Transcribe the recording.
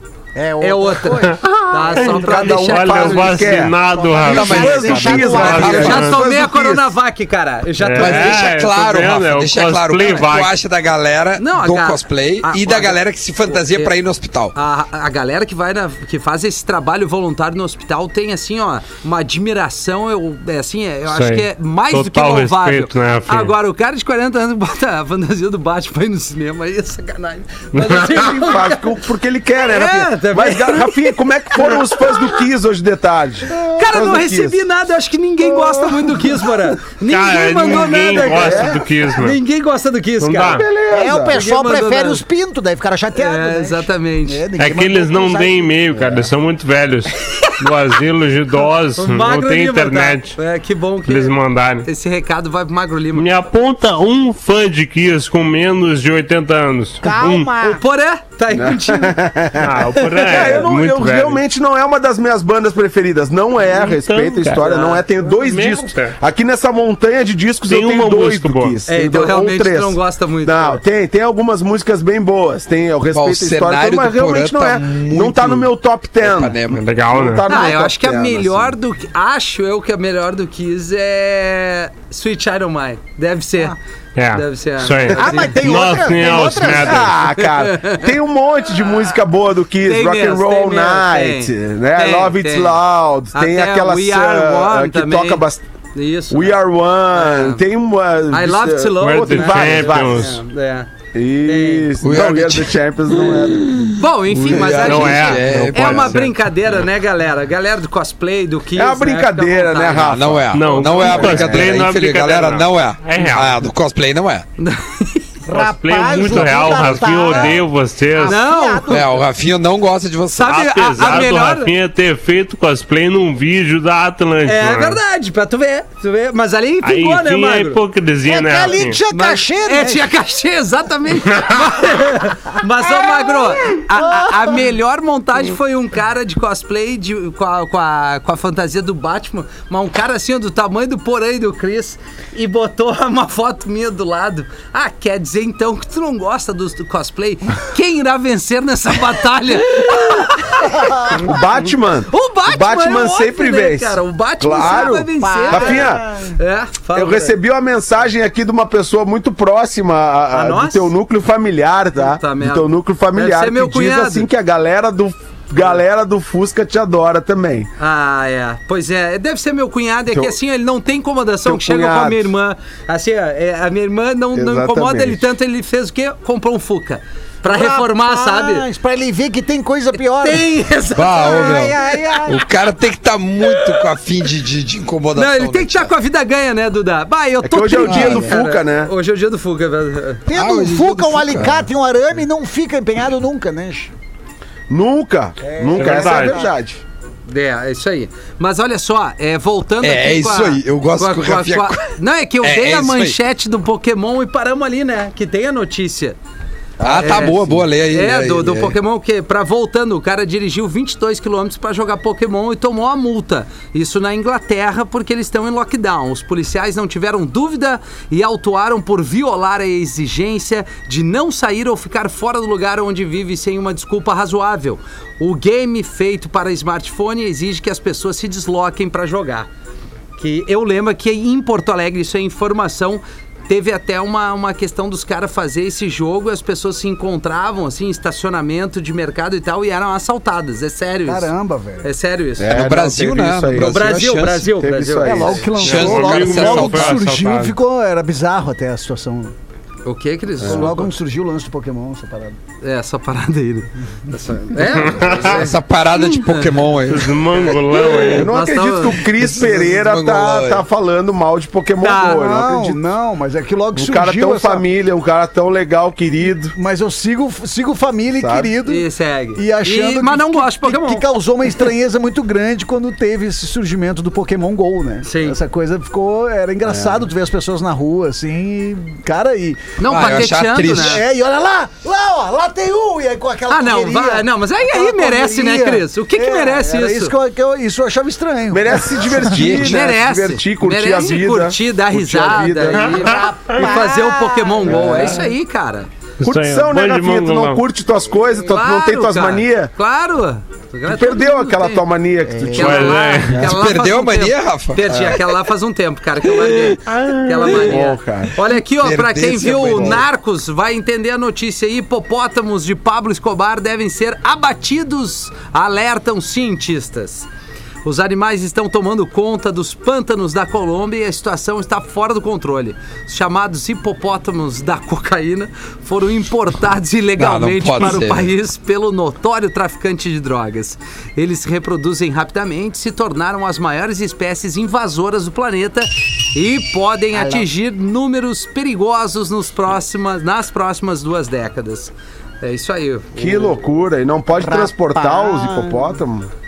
É É outra. Tá, só pra Cada um deixar faz Olha, o claro. que vacinado, rapaz. mas deixa no ar, rapaz. Eu já né? Faz tomei o a que quis. Coronavac, cara. Eu já É. tomei. Mas deixa eu tô claro, vendo, é Rafa, o deixa claro o cosplay que vai. tu acha da galera Não, a do ga- cosplay a- e da a- galera que se fantasia pra ir no hospital. A, a galera que vai na- que faz esse trabalho voluntário no hospital tem assim, ó, uma admiração, eu é assim, é, eu Isso acho aí. que é mais do que Total louvável. respeito, né, Rafinha? Agora o cara de 40 anos bota a fantasia do Batman pra ir no cinema, aí é sacanagem. Mas, assim, Ele faz co- porque ele quer, né, É, Rafinha? também. Mas, ga- Rafinha, como é que foram os fãs do Kiss hoje de tarde? cara, Fãs não do recebi Kiss. nada, eu acho que ninguém gosta muito do Kiss, Moran. Ninguém Cara, mandou ninguém nada, gosta cara. do Kiss, mano. Ninguém gosta do Kiss, Não cara. dá. É, o pessoal Ninguém mandou prefere nada. os pintos, daí ficaram chateados. É, né? exatamente. ninguém É que mandou eles não cruzar. têm e-mail, cara. Eles são muito velhos. No asilo de idosos, não Magro tem Lima, tá? internet. É, que bom que Eles mandarem. esse recado vai pro Magro Lima. Me aponta um fã de Kiss com menos de 80 anos. Calma. O Porã tá aí contigo. Um. Ah, o Porã É, é, Ah, eu, não- muito eu velho. Então, realmente não é uma das minhas bandas preferidas. Não é, respeito a cara. história, não é. Tenho dois Mesmo, discos. cara. Aqui nessa montanha de discos Tem eu tenho uma dois música do boa. Kiss. É, Tem então dois- ou realmente tu não gosta muito, Não, né? tem, tem algumas músicas bem boas. Tem, eu respeito a história, cenário toda, mas do Porã realmente não tá é. Não muito tá no meu top 10. Ipanema. Legal, né? Não tá é no Ah, meu eu top acho que a 10, melhor do que. Acho eu que a melhor do Kiss é. Sweet Iron Mine. Deve ser. É. Deve ser. Isso aí. Ah, mas tem Nothing outra, tem else outra. matters. Ah, cara, tem um monte de música boa do Kiss, Ah, Tem Rock mesmo, and Roll tem mesmo, Night, tem. né? Tem, Love It's tem. Loud, tem Até aquela We ah, Are One que também. toca bastante. Isso. né? We Are One, É. tem um, uh, uma. I Love It Low. Where the tem várias, várias. Champions. É, é. Isso, We não, Are We the Are the Champions não é. Bom, enfim, mas a Não gente. é. não é É pode uma ser. brincadeira, né, galera? Galera do cosplay, do Kiss. É uma né? brincadeira, Fica à né, vontade. Rafa? Não é. Não, Não, é a do cosplay brincadeira. não é Infelizmente, brincadeira, galera, não. não é. É real. Ah, do cosplay não é. Cosplay Rapaz, é muito o real, Duda Rafinha, tá- eu odeio vocês. Não! Fiado. É, o Rafinha não gosta de você. Sabe a- a, Apesar do melhor. Rafinha ter feito cosplay num vídeo da Atlântica. É né? verdade, pra tu ver. Tu ver. Mas ali Aí ficou, né, enfim, é mano? hipocrisia, É que né, ali Rafinha? tinha Mas- cachê, né? É, tinha cachê, exatamente. Mas- Mas, ô, Magro, a, a- a melhor montagem foi um cara de cosplay de- com, a, com a- com a fantasia do Batman, mas um cara assim, ó, do tamanho do porém do Chris, e botou uma foto minha do lado. Ah, quer dizer então que tu não gosta do, do cosplay? Quem irá vencer nessa batalha? O Batman. O Batman! O Batman é óbvio, sempre né, vence. Cara, o Batman Claro. sempre vai vencer. Rafinha, É, fala, eu recebi uma mensagem aqui de uma pessoa muito próxima a- a- A nós? do teu núcleo familiar, tá? Puta do merda. teu núcleo Deve familiar. ser meu que cunhado. diz assim que a galera do galera do Fusca te adora também. Ah, é. Pois é, deve ser meu cunhado, é Teu- que assim ele não tem incomodação teu que chega com a cunhado. minha irmã. Assim, ó, é, a minha irmã não, não Exatamente. incomoda ele tanto, ele fez o quê? Comprou um Fuca. Pra reformar, sabe? Rapaz, Pra ele ver que tem coisa pior. Tem essa. Bah, ô, meu. Ai, ai, ai. O cara tem que estar muito com a fim de, de, de incomodação. né? Não, ele tem que estar com a vida ganha, né, Duda? Bah, eu tô que hoje um é o triste, dia do cara. Fuca, né? Hoje é o dia do Fuca. velho. Tendo Ah, um hoje em fuca, um dia do Fuca. alicate e um arame, não fica empenhado nunca, né? Nunca, nunca, É essa é a verdade. verdade. É, é isso aí. Mas olha só, é, voltando É, aqui é isso aí, eu gosto que o Rafinha- Não, é que eu É, dei é a isso aí. manchete do Pokémon e paramos ali, né? Que tem a notícia. Ah, tá É, boa, boa, lei aí. É, lê aí, do, do lê aí. Pokémon que, pra voltando, o cara dirigiu 22 km pra jogar Pokémon e tomou a multa. Isso na Inglaterra, porque eles estão em lockdown. Os policiais não tiveram dúvida e autuaram por violar a exigência de não sair ou ficar fora do lugar onde vive sem uma desculpa razoável. O game feito para smartphone exige que as pessoas se desloquem pra jogar. Que eu lembro que em Porto Alegre, isso é informação. Teve até uma, uma questão dos caras fazer esse jogo e as pessoas se encontravam, assim, em estacionamento de mercado e tal, e eram assaltadas. É sério isso. Caramba, velho. É sério isso. É, No não, Brasil, teve né? isso aí. é No No Brasil, a chance- Brasil, teve Brasil. isso aí. É, logo que Chance lançou, um do logo, cara ser logo que assaltado. surgiu, ficou, era bizarro até a situação. O que, Cris? É. Logo quando surgiu o lance do Pokémon, essa parada. Essa parada aí. né? É? Ah. Essa parada de Pokémon aí. Os mangolão aí. Eu não Nós acredito tava- que o Cris Esses Pereira mangolão tá, aí. tá falando mal de Pokémon Tá, Go. Eu não Não, acredito. não, mas é que logo que Um cara surgiu tão essa... família, um cara tão legal, querido. Mas eu sigo, sigo família e Sabe? querido. E segue. E achando E- mas não gosto de que, Pokémon. que causou uma estranheza muito grande quando teve esse surgimento do Pokémon GO, né? Sim. Essa coisa ficou. Era É. engraçado tu ver as pessoas na rua, assim, e- cara, e. Não, Ah, eu achava paqueteando, triste. né? É, e olha lá! Lá, ó, lá tem um! E aí com aquela. Ah, não, correria, vai, não, mas aí- aí aquela É, merece, né, Cris? O que que merece era isso? que eu, que eu- isso eu achava estranho. Merece se divertir, né? Se Merece. divertir, curtir merece a vida. curtir, dar curtir a risada vida. e, e fazer o Pokémon GO. É isso aí, cara. Curtição, né, Rafinha? Tu não curte tuas coisas, tu não tem tuas cara. manias. Claro. Tu perdeu aquela tua mania. mania que tu tinha. Aquela lá, é. aquela né? Tu lá faz perdeu a um mania, tempo. Rafa? Ah. Perdi aquela lá faz um tempo, cara, que eu larguei. Aquela mania. Ah, bom, cara. é Olha aqui, ó, pra Perder quem essa viu mania. Narcos, vai entender a notícia aí. Hipopótamos de Pablo Escobar devem ser abatidos, alertam cientistas. Os animais estão tomando conta dos pântanos da Colômbia e a situação está fora do controle. Os chamados hipopótamos da cocaína foram importados ilegalmente pode para o ser, país né? país pelo notório traficante de drogas. Eles se reproduzem rapidamente, se tornaram as maiores espécies invasoras do planeta e podem atingir números perigosos nos próximas, nas próximas duas décadas. É isso aí. Que loucura. E não pode transportar os hipopótamos.